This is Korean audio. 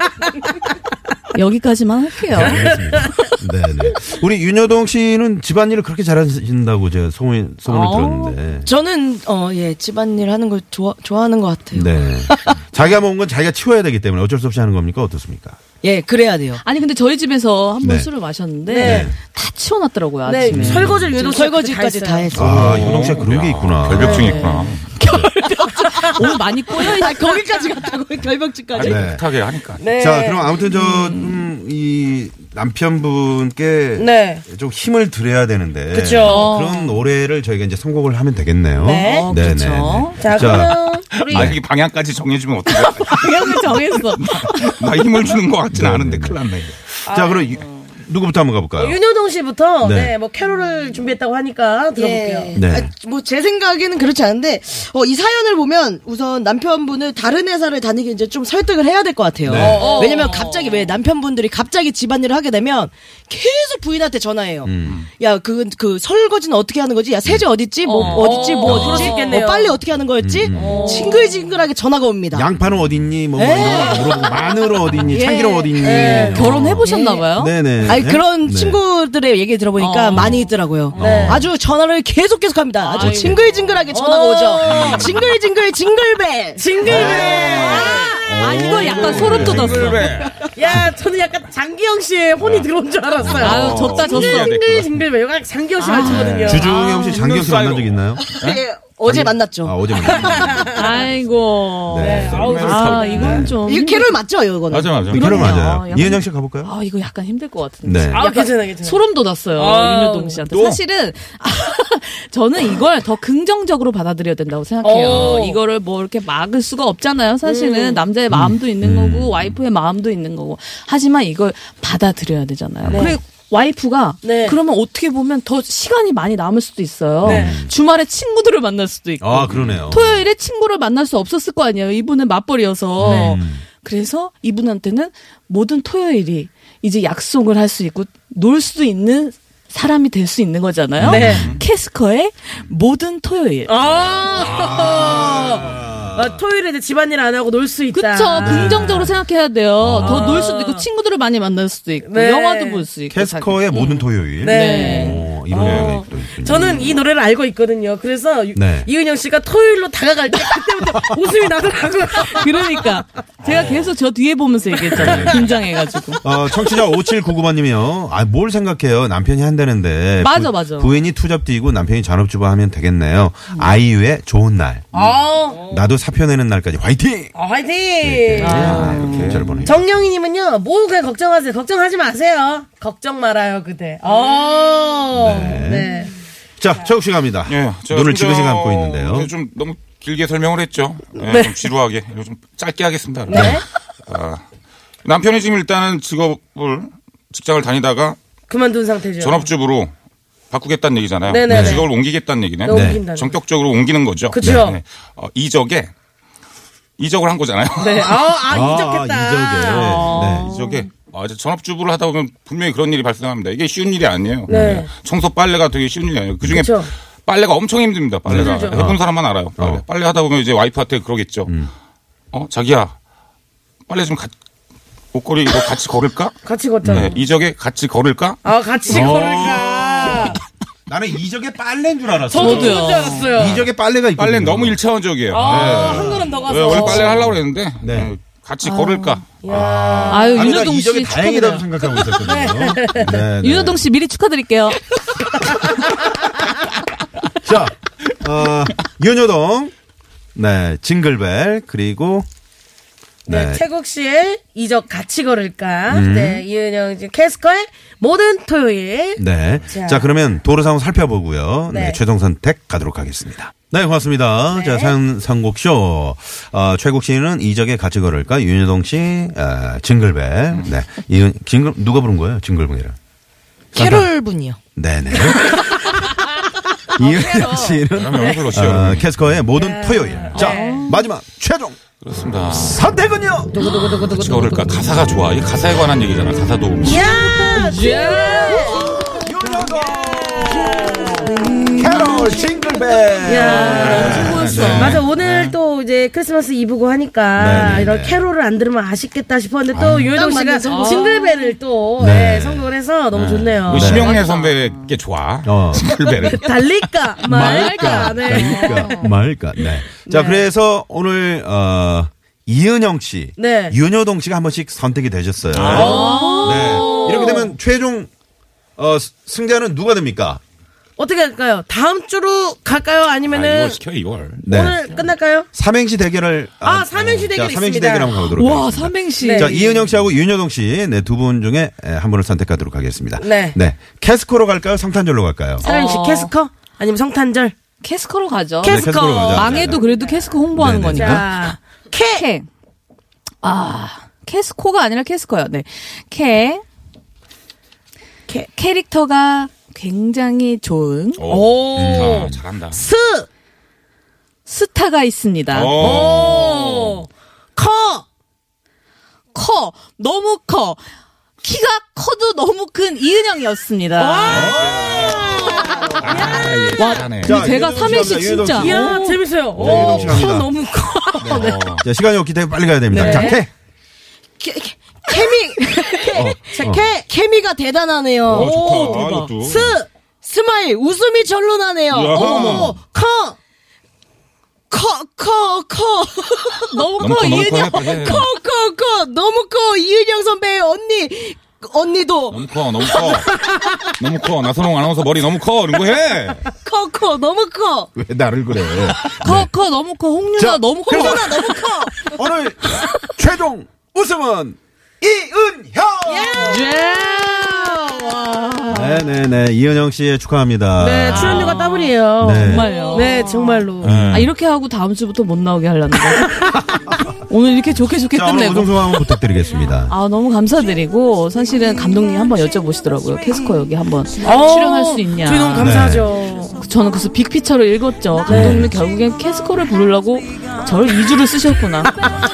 여기까지만 할게요. 네, 알겠습니다. 네네. 우리 윤여동 씨는 집안일을 그렇게 잘하신다고 제가 소문, 소문을 어. 들었는데. 저는 어 예 집안일 하는 걸 좋아, 좋아하는 것 같아요. 네. 자기가 먹은 건 자기가 치워야 되기 때문에 어쩔 수 없이 하는 겁니까? 어떻습니까? 예 그래야 돼요. 아니, 근데 저희 집에서 한 번 네. 술을 마셨는데 네. 다 치워놨더라고요, 네, 아침에. 설거지를 유독 설거지까지 다 해서. 아, 윤동 씨가 그런 게 있구나. 네. 결벽증이 있구나. 오늘 많이 꼬여있어. 아, 거기까지 갔다고 아니, 결벽증까지. 네. 못하게 하니까. 네. 자, 그럼 아무튼 저, 음, 이 남편분께 네. 좀 힘을 드려야 되는데. 그쵸. 그런 노래를 저희가 이제 선곡을 하면 되겠네요. 네. 어, 네네. 그쵸. 자, 그러면 우리 네. 아 이게 방향까지 정해주면 어떡해. 방향을 정했어. 아. 나 힘을 주는 것 같진 않은데 큰일 났네. 이거. 자, 그럼 유- 누구부터 한번 아, 가볼까요? 윤효동 씨부터 아. 네. 네. 뭐 캐롤을 준비했다고 하니까 들어볼게요. 예. 네. 뭐 제 생각에는 그렇지 않은데 어, 이 사연을 보면 우선 남편분을 다른 회사를 다니게 이제 좀 설득을 해야 될 것 같아요. 네. 어, 왜냐면 갑자기 왜 남편분들이 갑자기 집안일을 하게 되면 계속 부인한테 전화해요. 음. 야 그 그 설거지는 어떻게 하는 거지? 야 세제 어딨지? 뭐 어, 딨지뭐 어, 그럴 수 어딨지? 있겠네요. 어, 빨래 어떻게 하는 거였지? 징글징글하게 전화가 옵니다. 음, 양파는 어딨니? 뭐, 뭐 이런 거 물어보고 마늘은 어딨니? 참기름 어딨니? 예. 뭐. 결혼해보셨나봐요? 네네. 아니 그런 네. 친구들의 얘기 들어보니까 어. 네. 많이 있더라고요. 아주 전화를 계속 계속합니다. 아주 아이고. 징글징글하게 전화가 어. 오죠. 징글징글 징글벨. 네. 징글벨. 아, 이거 약간 네. 소름 돋았어. 징글벨. 네. 아, 야, 저는 약간 장기영 씨의 아. 혼이 들어온 줄 알았어요. 아유, 졌다, 졌어. 징글 징글벨. 이거 장기영 씨 맞추거든요. 아. 주중에 혹시 장기영 씨 만난 적 있나요? 예, 어제 만났죠. 아, 어제 만났어요. 아이고. 네. 아, 이건 좀. 이거 캐롤 맞죠, 이거는? 맞아 맞아. 그럼 그럼요. 맞아요. 약간- 네, 이현영 씨 가볼까요? 아, 이거 약간 힘들 것 같은데. 네. 아, 괜찮아, 괜찮아. 소름 돋았어요. 아, 윤효동 씨한테. 또? 사실은 아, 저는 이걸 더 긍정적으로 받아들여야 된다고 생각해요. 오. 이거를 뭐 이렇게 막을 수가 없잖아요. 사실은 남자의 마음도 있는 거고 와이프의 마음도 있는 거고. 하지만 이걸 받아들여야 되잖아요. 그리고 와이프가 네. 그러면 어떻게 보면 더 시간이 많이 남을 수도 있어요. 주말에 친구들을 만날 수도 있고. 아, 그러네요. 어, 토요일에 친구를 만날 수 없었을 거 아니에요. 이분은 맞벌이어서. 네. 그래서 이분한테는 모든 토요일이 이제 약속을 할 수 있고 놀 수도 있는 사람이 될 수 있는 거잖아요. 네. 캐스커의 모든 토요일. 어, 아. 아, 토요일에 이제 집안일 안 하고 놀 수 그쵸. 있다. 긍정적으로 네. 생각해야 아. 돼요. 더 놀 수도 있고 친구들을 많이 만날 수도 있고 네. 영화도 볼 수 있고. 음. 캐스커의 모든 토요일. 네. 오, 어, 이런 얘기가 또 있군요. 저는 이 노래를 알고 있거든요. 그래서 유- 네. 이은영 씨가 토요일로 다가갈 때 그때부터 웃음이 나더라고요. 그러니까 아. 제가 계속 저 뒤에 보면서 네. 얘기했잖아요. 긴장해가지고. 어, 청취자 5799번님이요. 아, 뭘 생각해요? 남편이 한다는데. 맞아, 맞아. 부인이 투잡 뛰고 남편이 잔업주부 하면 되겠네요. 아이유의 좋은 날. 아, 나도 사표 내는 날까지 화이팅! 아, 화이팅! 예. 이렇게 아. 이렇게 문자를 보내요. 정영희님은요, 뭐 그냥 걱정하세요. 걱정하지 마세요. 걱정 말아요, 그대. 어, 네. 네. 자, 최욱 씨 갑니다. 예, 제가 눈을 심지어 지그시 감고 있는데요. 좀 너무 길게 설명을 했죠. 예, 좀 지루하게 이거 좀 짧게 하겠습니다. 아, 남편이 지금 일단은 직업을 직장을 다니다가 그만둔 상태죠. 전업주부로 바꾸겠다는 얘기잖아요. 네. 네네네. 직업을 옮기겠다는 얘기네. 네, 옮긴다는 전격적으로 옮기는 거죠. 그쵸. 어, 이적에 이적을 한 거잖아요. 네. 아, 아, 아, 잊었겠다. 어. 아, 이적에. 네. 이적에 아, 이제 전업주부를 하다 보면 분명히 그런 일이 발생합니다. 이게 쉬운 일이 아니에요. 네. 청소 빨래가 되게 쉬운 일이 아니에요. 그 중에 그쵸. 빨래가 엄청 힘듭니다. 빨래가 힘들죠. 해본 사람만 알아요. 빨래. 어. 음. 빨래 하다 보면 이제 와이프한테 그러겠죠. 어 자기야 빨래 좀 가, 옷걸이 이거 같이 걸을까? 같이 걷잖아. 네, 이적에 같이 걸을까? 아, 같이 걸을까. 나는 이적에 빨래인 줄 알았어. 저도 그건 줄 알았어요. 이적에 빨래가 있고. 빨래 는 너무 일차원적이에요. 아, 한 걸음 더 네, 가서. 아. 원래 빨래 를 하려고 그랬는데 네. 어, 같이 걸을까? 네, 아유, 아니, 나 윤호동 이적이 씨 다행이라고 축하드려요. 생각하고 있었거든요. 네, 네. 윤호동 씨 미리 축하드릴게요. 자, 어, 윤여동. 네, 징글벨. 그리고. 네. 네. 최국 씨의 이적 같이 걸을까. 네. 이은영 지금 캐스커의 모든 토요일. 네. 자, 자. 그러면 도로 상황 살펴보고요. 네. 네. 최종 선택 가도록 하겠습니다. 네, 고맙습니다. 자, 사연 선곡쇼. 어, 최국 씨는 이적에 같이 걸을까? 윤여동 씨, 어, 징글벨. 네. 이은, 징글, 누가 부른 거예요? 징글벨이랑. 캐롤 분이요. 네네. 이은영 씨는 네. 그러면 얼굴로 씌워. 어, 캐스커의 모든 토요일. 자, 마지막 최종 아, 그렇습니다. 선택은요? 같이 걸을까? 가사가 좋아. 이 가사에 관한 얘기잖아. 가사도. 예. 네. 캐롤 징글벨. 아, 맞아 오늘 또 이제 크리스마스 이브고 하니까 네, 네, 이런 네. 캐롤을 안 들으면 아쉽겠다 싶었는데 또 유현정 딱 맞는 씨가 선곡. 징글벨을 또 네. 예, 선곡을 해서 너무 좋네요. 그 심영래 선배께 좋아. 어. 징글벨을. 달릴까 말까. 네. 말까, 말까. 네. 자, 그래서 오늘, 어, 이은영 씨, 네. 윤여동 씨가 한 번씩 선택이 되셨어요. 아. 네. 이렇게 되면 최종 어, 스- 승자는 누가 됩니까? 어떻게 할까요? 다음 주로 갈까요? 아, 아니면은 이걸 시켜 이걸. 네. 오늘 끝날까요? 삼행시 대결을 아, 삼행시 자, 대결 삼행시 있습니다. 대결 한번 가보도록 와, 하겠습니다. 삼행시. 네. 자, 이은영 씨하고 윤여동 씨, 네, 두 분 중에 에, 한 분을 선택하도록 하겠습니다. 네. 아, 캐스코로 갈까요? 성탄절로 갈까요? 사랑시 어. 캐스커 아니면 성탄절 캐스커로 가죠. 캐스커. 네, 캐스커로 가자. 망해도 그래도 캐스커 홍보하는 네네. 네. 거니까. 자 캐. 네. 아, 캐스코가 아니라 캐스커요. 네. 캐. 캐. 캐릭터가 굉장히 좋은 어. 오. 아, 잘한다. 스. 스타가 있습니다. 어. 오. 오. 커. 커. 너무 커. 키가 커도 너무 큰 이은영이었습니다. 와, 아, 잘하네. 자, 제가 윤여동 씨가 삼행시 윤여동 씨. 진짜. 이야 재밌어요. 오, 이동식 갑니다. 커 너무 커. 어. 자, 시간이 없기 때문에 빨리 가야 됩니다. 네. 자, 캐. 케미 케 케미가 대단하네요. 어, 좋다. 아, 이것도. 스 스마일 웃음이 절로 나네요. 이야. 어머머 커. 커, 커, 커. 너무 너무 커, 커, 너무 이은영. 커, 해, 빨리 해. 커, 커, 커. 너무 커. 이은영 선배의 언니, 언니도. 너무 커, 너무 커. 너무 커. 나선홍 아나운서 머리 너무 커. 이런 거 해. 커, 커. 너무 커. 왜 나를 그래? 네. 커, 커, 너무 커. 홍유나 자, 너무 커. 그럼- 홍유나 너무 커. 오늘 최종 우승은 이은형! 네네네. 이은영 씨 축하합니다. 아. 네, 출연료가 더블이에요. 네. 정말요. 네, 정말로. 아, 이렇게 하고 다음 주부터 못 나오게 하려는 거. 오늘 이렇게 좋게 좋게 자, 오늘 끝내고. 우승 소감 한번 부탁드리겠습니다. 아 너무 감사드리고 사실은 감독님 한번 여쭤보시더라고요 캐스커 여기 한번 출연할 수 있냐 어, 저희 네. 너무 감사하죠. 네. 저는 그래서 빅피처로 읽었죠 감독님이 결국엔 캐스커를 부르려고 저를 이주를 쓰셨구나